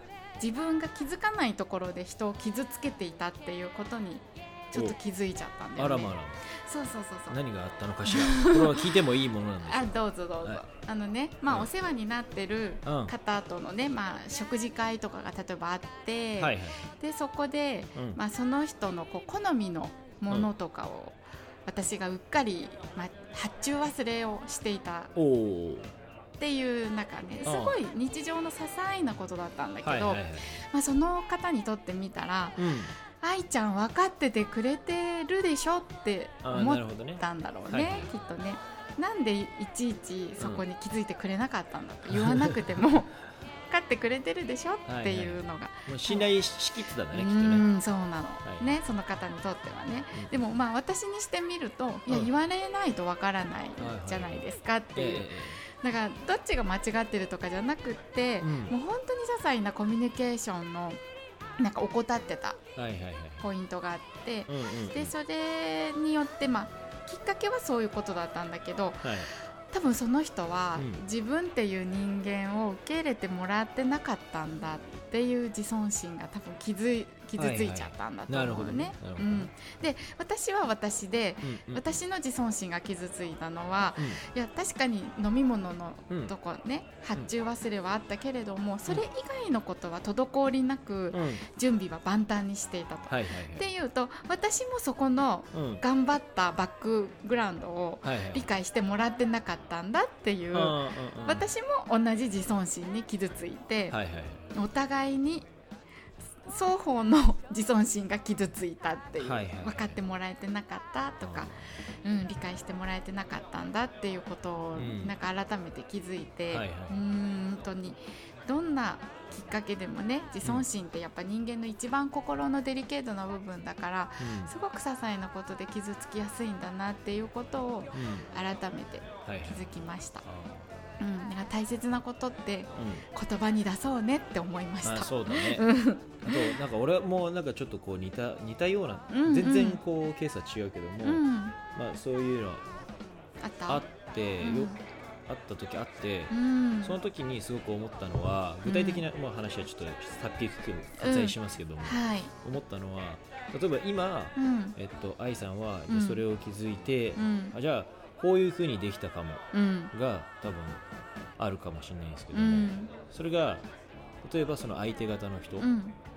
自分が気づかないところで人を傷つけていたっていうことにちょっと気づいちゃったんだあよねらまあらそうそうそうそう何があったのかしらこれは聞いてもいいものなんです あどうぞどうぞ、はいあのねまあ、うんお世話になってるうん方とのね、まあ、食事会とかが例えばあって、かはいはいでそこで、うんまあ、その人のこう好みのものとかを、私がうっかり、まあ、発注忘れをしていたおおっていうなんかねあすごい日常の些細なことだったんだけど、はいはいはいまあ、その方にとってみたらうん「愛ちゃん分かっててくれてるでしょ」ってあー思なっるほどねたんだろうはいはねいきっとね。なんでいちいちそこに気づいてくれなかったんだと言わなくても分かってくれてるでしょっていうのがもう信頼ししきってたんだねきっとうねんそうなの、いねその方にとってはね、うんでもまあ私にしてみるといやうん言われないとわからないはいはいじゃないですかっていう、ええだからどっちが間違ってるとかじゃなくって、うんもう本当に些細なコミュニケーションのなんか怠ってたええはいはいはいポイントがあってう、んうんうんでそれによってまあきっかけはそういうことだったんだけどはい多分その人はうん自分っていう人間を受け入れてもらってなかったんだっていう自尊心が多分傷傷ついちゃったんだと思はいはいなるほうのねどねなるほうどねん。で私は私でうんうん私の自尊心が傷ついたのはうんいや確かに飲み物のうんとこね発注忘れはあったけれどもそれ以外のことは滞りなうくんはい準備は万端にしていたと。はいはいっていうと私もそこのうんはい頑張ったバックグラウンドをはい理解してもらってなかったんだっていううんうんうん私も同じ自尊心に傷ついて、はいはいお互いに双方の自尊心が傷ついたっていう、はいはいはい分かってもらえてなかったとか、うん、理解してもらえてなかったんだっていうことを、うんなんか改めて気づいはて、いはいうーん本当にどんなきっかけでもね自尊心ってやっぱ人間の一番心のデリケートな部分だからうんすごく些細なことで傷つきやすいんだなっていうことをうん改めてはいはい気づきました。あうん、なんか大切なことってーうん言葉に出そうねって思いました。あそうだね、あとなんか俺もなんかちょっとこう似た似たような、うんうん全然こうケースは違うけども、うん、まあ、そういうのあった。あって、うんよあった時あって、うんその時にすごく思ったのは具体的な、まあ、話はちょっとさっきく割愛しますけども、はい思ったのは例えば今、うんえっと、愛さんは、うんそれを気づいて、うんあじゃあこういうふうにできたかもうんが多分あるかもしれないんですけどうも、んそれが例えばその相手方の人、うん